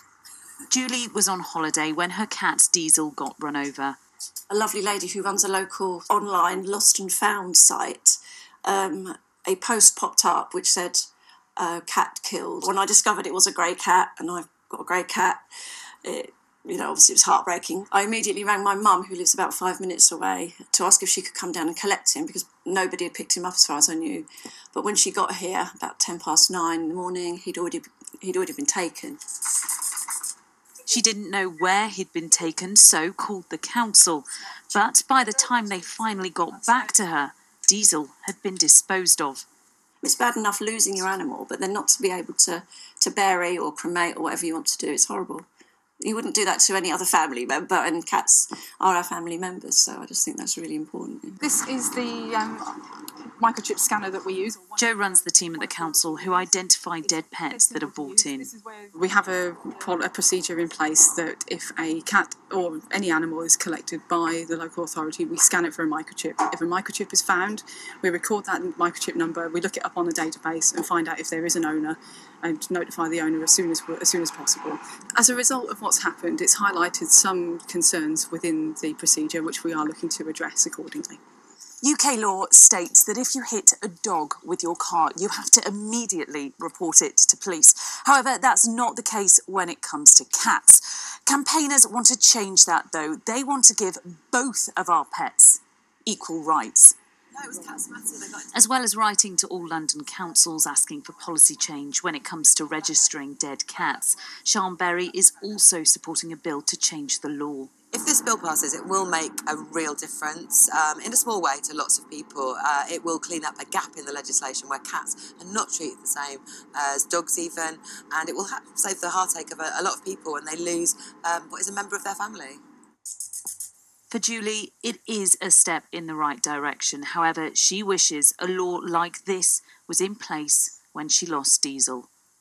Julie was on holiday when her cat Diesel got run over a lovely lady who runs a local online lost and found site, um, a post popped up which said uh, cat killed. When I discovered it was a grey cat, and I've got a grey cat, it, you know, obviously it was heartbreaking. I immediately rang my mum, who lives about five minutes away, to ask if she could come down and collect him because nobody had picked him up as far as I knew. But when she got here, about ten past nine in the morning, he'd already he'd already been taken. She didn't know where he'd been taken, so called the council. But by the time they finally got back to her, Diesel had been disposed of. It's bad enough losing your animal, but then not to be able to, to bury or cremate or whatever you want to do, it's horrible. You wouldn't do that to any other family member, and cats are our family members, so I just think that's really important. This is the um, microchip scanner that we use. Joe runs the team at the council who identify dead pets that are brought in. We have a, a procedure in place that if a cat or any animal is collected by the local authority, we scan it for a microchip. If a microchip is found, we record that microchip number, we look it up on the database and find out if there is an owner and notify the owner as soon as as soon as possible. As a result of what's happened, it's highlighted some concerns within the procedure which we are looking to address accordingly. UK law states that if you hit a dog with your car, you have to immediately report it to police. However, that's not the case when it comes to cats. Campaigners want to change that, though. They want to give both of our pets equal rights. As well as writing to all London councils asking for policy change when it comes to registering dead cats, Sian Berry is also supporting a bill to change the law if this bill passes, it will make a real difference um, in a small way to lots of people. Uh, it will clean up a gap in the legislation where cats are not treated the same as dogs, even, and it will ha- save the heartache of a, a, lot of people when they lose um, what is a member of their family. For Julie, it is a step in the right direction. However, she wishes a law like this was in place when she lost Diesel.